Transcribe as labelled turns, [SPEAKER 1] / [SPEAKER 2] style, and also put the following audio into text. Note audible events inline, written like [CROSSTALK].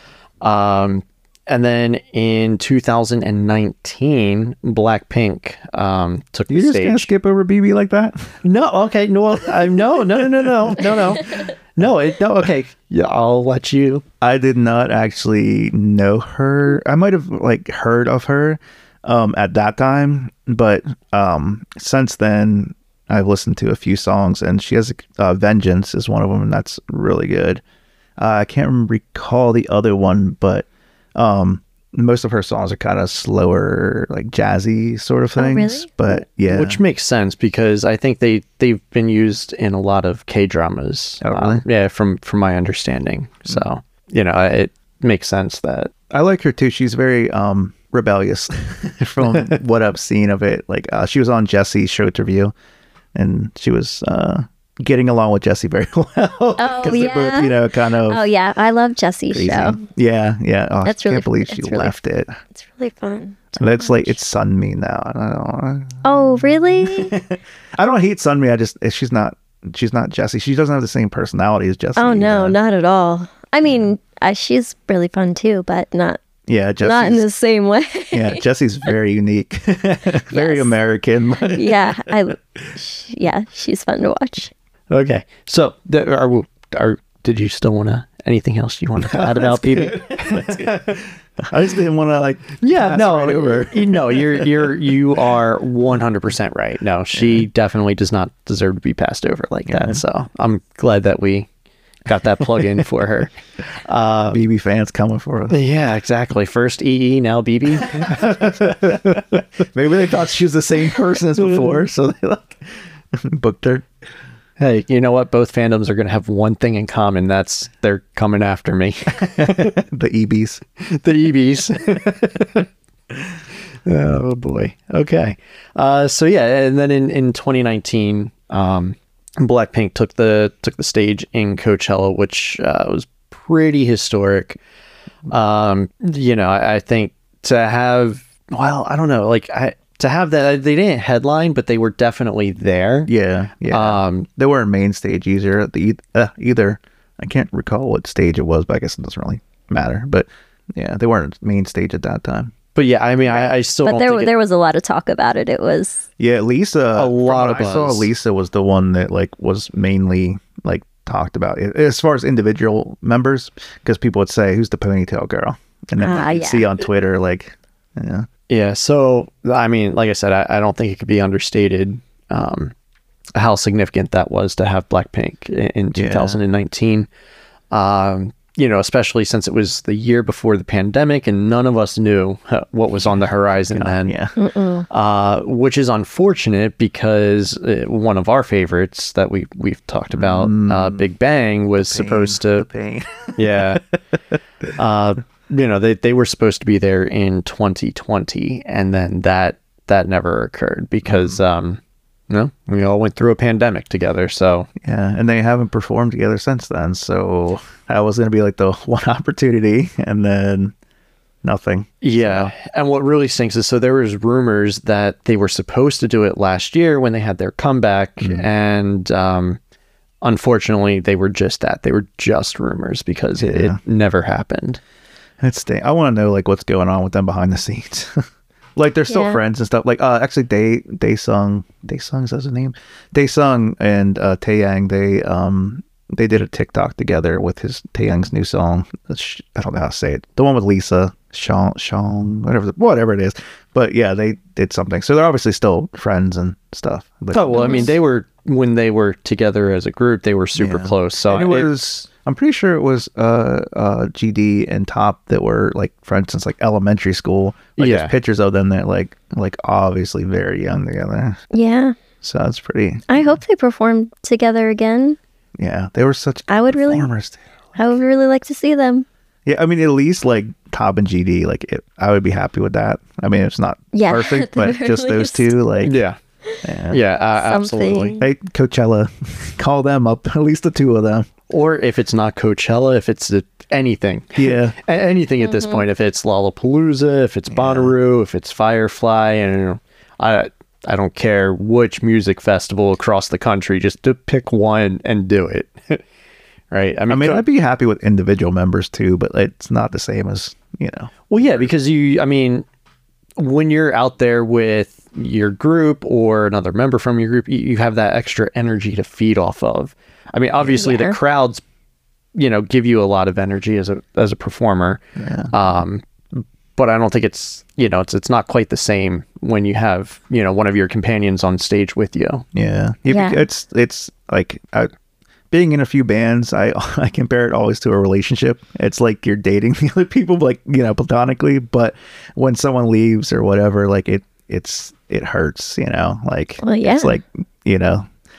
[SPEAKER 1] um, and then in 2019, Blackpink um, took
[SPEAKER 2] You
[SPEAKER 1] the
[SPEAKER 2] just gonna
[SPEAKER 1] stage.
[SPEAKER 2] skip over BB like that?
[SPEAKER 1] No, okay, no, well, I, no, no, no, no, no, no, no, no, it, no. Okay, yeah, I'll let you.
[SPEAKER 2] I did not actually know her. I might have like heard of her um, at that time, but um, since then I've listened to a few songs, and she has uh, "Vengeance" is one of them, and that's really good. Uh, I can't recall the other one, but um, most of her songs are kind of slower, like jazzy sort of
[SPEAKER 3] really?
[SPEAKER 2] things. But yeah,
[SPEAKER 1] Which makes sense because I think they they've been used in a lot of K dramas.
[SPEAKER 2] Oh, really?
[SPEAKER 1] yeah, from from my understanding. So you know, I- it makes sense that
[SPEAKER 2] I like her too. She's very um rebellious [LAUGHS]
[SPEAKER 3] [LAUGHS]
[SPEAKER 2] from what I've seen of it. Like uh, she was on Jesse's show interview and she was uh getting along with Jesse very [LAUGHS] well. Oh,
[SPEAKER 3] yeah.
[SPEAKER 2] both, you know, kind of
[SPEAKER 3] Oh yeah, I love Jesse's
[SPEAKER 2] crazy.
[SPEAKER 3] show.
[SPEAKER 2] Yeah, yeah. Oh,
[SPEAKER 3] That's
[SPEAKER 2] I can't
[SPEAKER 3] really-
[SPEAKER 2] believe she
[SPEAKER 3] that's really- Oh
[SPEAKER 2] left it.
[SPEAKER 3] It's really fun.
[SPEAKER 2] That's like it's Sunmi now. I don't
[SPEAKER 3] Oh really?
[SPEAKER 2] I don't hate Sunmi. I just eh, she's not she's not Jesse. She doesn't have the same personality as Jesse.
[SPEAKER 3] Oh no,
[SPEAKER 2] uh,
[SPEAKER 3] not at all. I mean, uh, she's really fun too, but not
[SPEAKER 2] Yeah, Jesse's
[SPEAKER 3] not in the same way. [LAUGHS]
[SPEAKER 2] yeah, Jesse's very unique, [LAUGHS] very
[SPEAKER 3] Yes. [LAUGHS]
[SPEAKER 2] American.
[SPEAKER 3] yeah, I. Sh- yeah, she's fun to watch.
[SPEAKER 1] okay. So th- are, we- are did you still want to anything else you want to add [LAUGHS] about BB?
[SPEAKER 2] I just didn't want to like
[SPEAKER 1] Yeah, no,
[SPEAKER 2] right over.
[SPEAKER 1] you- no, you're you're you are one hundred percent right. [LAUGHS] No, she definitely does not deserve to be passed over like that. So I'm glad that we got that plug in for her.
[SPEAKER 2] BB fans coming for us.
[SPEAKER 1] [LAUGHS] Yeah, exactly. First EE, now [LAUGHS] BB.
[SPEAKER 2] Maybe they thought she was the same person as before, so they like [LAUGHS] booked her.
[SPEAKER 1] Hey, you know what? Both fandoms are going to have one thing in common. That's they're coming after me, [LAUGHS]
[SPEAKER 2] The EBs.
[SPEAKER 1] the E [LAUGHS] EBs. oh boy. Okay. Uh, so yeah, and then in in 2019, um, Blackpink took the took the stage in Coachella, which uh, was pretty historic. Um, you know, I, I think to have well, I don't know, like I to have that they didn't headline, but they were definitely there.
[SPEAKER 2] Yeah, yeah.
[SPEAKER 1] Um,
[SPEAKER 2] they weren't main stage either. The uh, either I can't recall what stage it was, but I guess it doesn't really matter. But yeah, they weren't main stage at that time.
[SPEAKER 1] but yeah, I mean, I, I still
[SPEAKER 3] But
[SPEAKER 1] don't
[SPEAKER 3] there,
[SPEAKER 1] think it-
[SPEAKER 3] there was a lot of talk about it. It was
[SPEAKER 2] Yeah, Lisa.
[SPEAKER 1] A
[SPEAKER 2] from
[SPEAKER 1] lot
[SPEAKER 2] what
[SPEAKER 1] of
[SPEAKER 2] I saw
[SPEAKER 1] buzz.
[SPEAKER 2] Lisa was the one that like was mainly like talked about it, as far as individual members, because people would say, "Who's the ponytail girl?" And then
[SPEAKER 3] Ah,
[SPEAKER 2] you'd
[SPEAKER 3] yeah.
[SPEAKER 2] see on Twitter like, yeah,
[SPEAKER 1] Yeah. So, I mean, like I said, I, I don't think it could be understated um, how significant that was to have Blackpink in, in
[SPEAKER 2] Yeah.
[SPEAKER 1] 2019. Um, you know, especially since it was the year before the pandemic and none of us knew uh, what was on the horizon then.
[SPEAKER 2] yeah,
[SPEAKER 3] [LAUGHS]
[SPEAKER 1] Uh, which is unfortunate because uh, one of our favorites that we we've talked about, uh, Big Bang, was supposed to
[SPEAKER 2] pain. [LAUGHS]
[SPEAKER 1] [LAUGHS] yeah. uh, you know, they, they were supposed to be there in 2020, and then that that never occurred because um, no, we all went through a pandemic together. So
[SPEAKER 2] yeah, and they haven't performed together since then. So that was gonna be like the [LAUGHS] one opportunity, and then nothing.
[SPEAKER 1] yeah, and what really stinks is so there was rumors that they were supposed to do it last year when they had their comeback, and um, unfortunately, they were just that. They were just rumors because it,
[SPEAKER 2] Yeah.
[SPEAKER 1] it never happened.
[SPEAKER 2] That's the, I want to know like what's going on with them behind the scenes. [LAUGHS] like they're still
[SPEAKER 3] Yeah.
[SPEAKER 2] friends and stuff. Like uh, actually, Day Day Sung Day Sung's his name. Day Sung and uh, Taeyang they um they did a TikTok together with his Taeyang's new song. Sh- I don't know how to say it. The one with Lisa Sean Sean whatever the- whatever it is. But yeah, they did something. So they're obviously still friends and stuff. Like,
[SPEAKER 1] Oh well, I mean, they were when they were together as a group, they were super
[SPEAKER 2] Yeah.
[SPEAKER 1] close. So
[SPEAKER 2] And it
[SPEAKER 1] it-
[SPEAKER 2] was. I'm pretty sure it was uh, uh, GD and Top that were like, for instance, like elementary school. Like
[SPEAKER 1] Yeah.
[SPEAKER 2] there's pictures of them that like, like obviously very young together.
[SPEAKER 3] Yeah.
[SPEAKER 2] So that's pretty.
[SPEAKER 3] I hope they perform together again.
[SPEAKER 2] Yeah, they were such.
[SPEAKER 3] I would really-
[SPEAKER 2] performers, dude.
[SPEAKER 3] I would really like to see them.
[SPEAKER 2] Yeah, I mean, at least like Top and GD, like it, I would be happy with that. I mean, it's not
[SPEAKER 3] Yeah, [LAUGHS]
[SPEAKER 2] perfect,
[SPEAKER 3] at
[SPEAKER 2] but
[SPEAKER 3] the
[SPEAKER 2] just
[SPEAKER 3] very
[SPEAKER 2] those two, like
[SPEAKER 1] Yeah.
[SPEAKER 2] Yeah.
[SPEAKER 1] Yeah, uh, absolutely.
[SPEAKER 3] Something.
[SPEAKER 2] Hey, Coachella, [LAUGHS] call them up. At least the two of them.
[SPEAKER 1] Or if it's not Coachella, if it's uh, anything.
[SPEAKER 2] Yeah.
[SPEAKER 1] A- anything at this point, if it's Lollapalooza, if it's Bonnaroo, if it's Firefly, and I I don't care which music festival across the country, just to pick one and do it. [LAUGHS] right?
[SPEAKER 2] I mean,
[SPEAKER 1] Co-
[SPEAKER 2] I'd be happy with individual members too, but it's not the same as you know.
[SPEAKER 1] Well, yeah, because you, I mean, when you're out there with your group or another member from your group, you, you have that extra energy to feed off of. I mean, obviously
[SPEAKER 3] Yeah.
[SPEAKER 1] the crowds, you know, give you a lot of energy as a as a performer. Um, but I don't think it's you know it's it's not quite the same when you have you know one of your companions on stage with you.
[SPEAKER 2] Yeah. You-
[SPEAKER 3] Yeah.
[SPEAKER 2] It's it's like I, being in a few bands. I [LAUGHS] I compare it always to a relationship. It's like you're dating [LAUGHS] the other people, like you know, platonically. But when someone leaves or whatever, like it it's it hurts. You know, like
[SPEAKER 3] Well, yeah.
[SPEAKER 2] it's like you know.